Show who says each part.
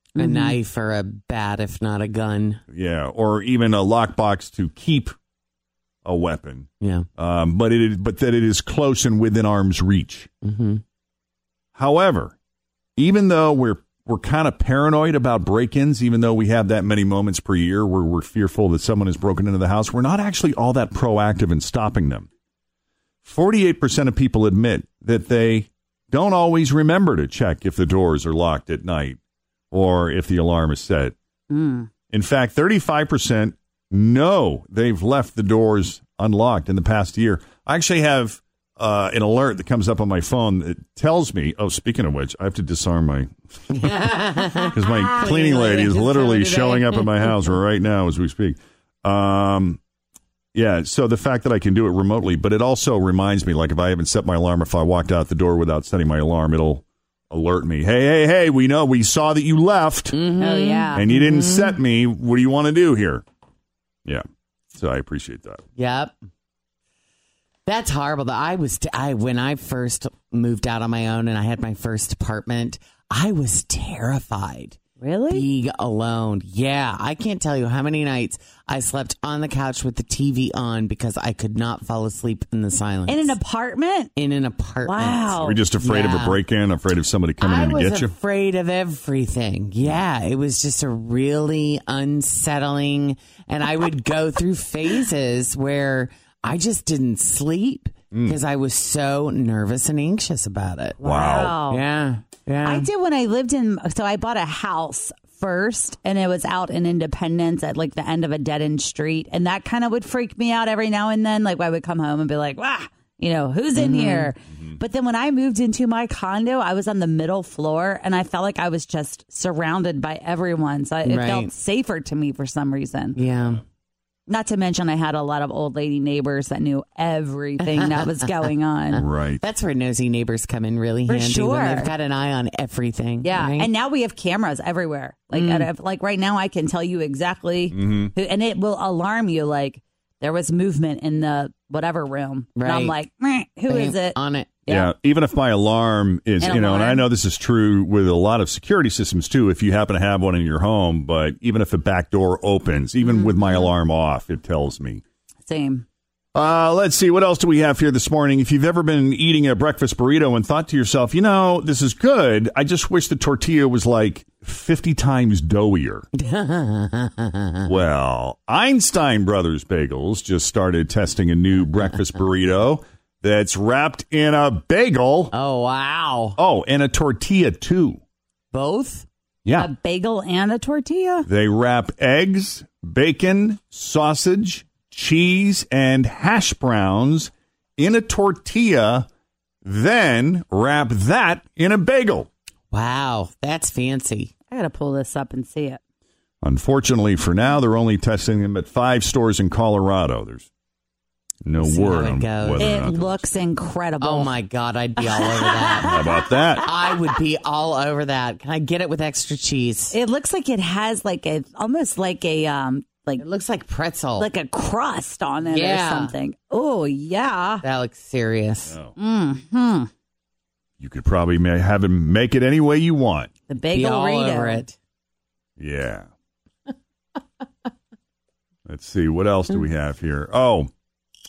Speaker 1: A
Speaker 2: Mm-hmm.
Speaker 1: knife or a bat, if not a gun.
Speaker 3: Yeah, or even a lockbox to keep a weapon,
Speaker 1: Yeah.
Speaker 3: um, but it is- but that it is close and within arm's reach.
Speaker 1: Mm-hmm.
Speaker 3: However, even though we're we're kind of paranoid about break-ins, even though we have that many moments per year where we're fearful that someone has broken into the house, we're not actually all that proactive in stopping them. Forty-eight percent of people admit that they don't always remember to check if the doors are locked at night or if the alarm is set.
Speaker 2: Mm.
Speaker 3: In fact, 35% know they've left the doors unlocked in the past year. I actually have uh, an alert that comes up on my phone that tells me, oh, speaking of which, I have to disarm my, because my cleaning lady is literally showing up at my house right now as we speak. Um, yeah, so the fact that I can do it remotely, but it also reminds me, like if I haven't set my alarm, if I walked out the door without setting my alarm, it'll alert me. Hey, hey, hey, we know, we saw that you left
Speaker 2: Oh yeah.
Speaker 3: and you didn't set me. What do you want to do here? Yeah. So I appreciate that.
Speaker 1: Yep. That's horrible. The- I was I when I first moved out on my own and I had my first apartment, I was terrified.
Speaker 2: really?
Speaker 1: Being alone. Yeah, I can't tell you how many nights I slept on the couch with the TV on because I could not fall asleep in the silence.
Speaker 2: In an apartment?
Speaker 1: in an apartment.
Speaker 2: Wow.
Speaker 3: Are we just afraid of a
Speaker 1: Yeah.
Speaker 3: break in, afraid of somebody coming
Speaker 1: I
Speaker 3: in to
Speaker 1: was
Speaker 3: get you?
Speaker 1: afraid of everything. Yeah, it was just a really unsettling, and I would go through phases where I just didn't sleep
Speaker 2: Mm.
Speaker 1: because I was so nervous and anxious about it.
Speaker 3: Wow.
Speaker 1: Yeah, yeah.
Speaker 2: I did when I lived in. So I bought a house first, and it was out in Independence at like the end of a dead end street, and that kind of would freak me out every now and then. Like I would come home and be like, "Wow, you know who's
Speaker 1: Mm-hmm.
Speaker 2: in here?" But then when I moved into my condo, I was on the middle floor, and I felt like I was just surrounded by everyone, so it
Speaker 1: Right.
Speaker 2: felt safer to me for some reason.
Speaker 1: Yeah.
Speaker 2: Not to mention, I had a lot of old lady neighbors that knew everything that was going on.
Speaker 3: Right.
Speaker 1: That's where nosy neighbors come in really
Speaker 2: For
Speaker 1: handy when
Speaker 2: sure.
Speaker 1: they've got an eye on everything.
Speaker 2: Yeah,
Speaker 1: right? Mm.
Speaker 2: and now we have cameras everywhere. Like, out of, like right now, I can tell you exactly
Speaker 1: Mm-hmm.
Speaker 2: who, and it will alarm you. Like there was movement in the whatever room, and I'm
Speaker 1: Right.
Speaker 2: like, "Meh, who
Speaker 1: Bam, Uh,
Speaker 2: is it?
Speaker 1: on it?
Speaker 3: Yeah. Even if my alarm is,
Speaker 2: An
Speaker 3: you know, and I
Speaker 2: alarm.
Speaker 3: know this is true with a lot of security systems too, if you happen to have one in your home, but even if the back door opens, even with my alarm off, it tells me.
Speaker 2: Same.
Speaker 3: Uh, let's see. What else do we have here this morning? If you've ever been eating a breakfast burrito and thought to yourself, you know, this is good. I just wish the tortilla was like 50 times doughier. Mm-hmm. Well, Einstein Brothers Bagels just started testing a new breakfast burrito that's wrapped in a bagel.
Speaker 1: Oh wow.
Speaker 3: Oh, and a tortilla too.
Speaker 1: Both?
Speaker 2: A bagel and a tortilla.
Speaker 3: They wrap eggs, bacon, sausage, cheese, and hash browns in a tortilla, then wrap that in a bagel.
Speaker 1: Wow. That's fancy.
Speaker 2: I gotta pull this up and see it.
Speaker 3: Unfortunately, for now, they're only testing them at five stores in Colorado. There's no
Speaker 1: See how
Speaker 3: word
Speaker 1: it
Speaker 3: on
Speaker 1: goes.
Speaker 3: whether or
Speaker 2: It
Speaker 3: not they'll-
Speaker 2: looks incredible.
Speaker 1: Oh my god, I'd be all over that.
Speaker 3: How about that?
Speaker 1: I would be all over that. Can I get it with extra cheese?
Speaker 2: It looks like it has like a almost like a um like
Speaker 1: It looks like pretzel.
Speaker 2: like a crust on it
Speaker 1: Oh. Yeah.
Speaker 2: or something. Oh yeah.
Speaker 1: that looks serious.
Speaker 2: Mm-hmm.
Speaker 3: You could probably ma- have them make it any way you want.
Speaker 2: The
Speaker 1: Be
Speaker 2: bagel
Speaker 1: all
Speaker 2: burrito.
Speaker 1: over it.
Speaker 3: Yeah. Let's see. What else do we have here? Oh, if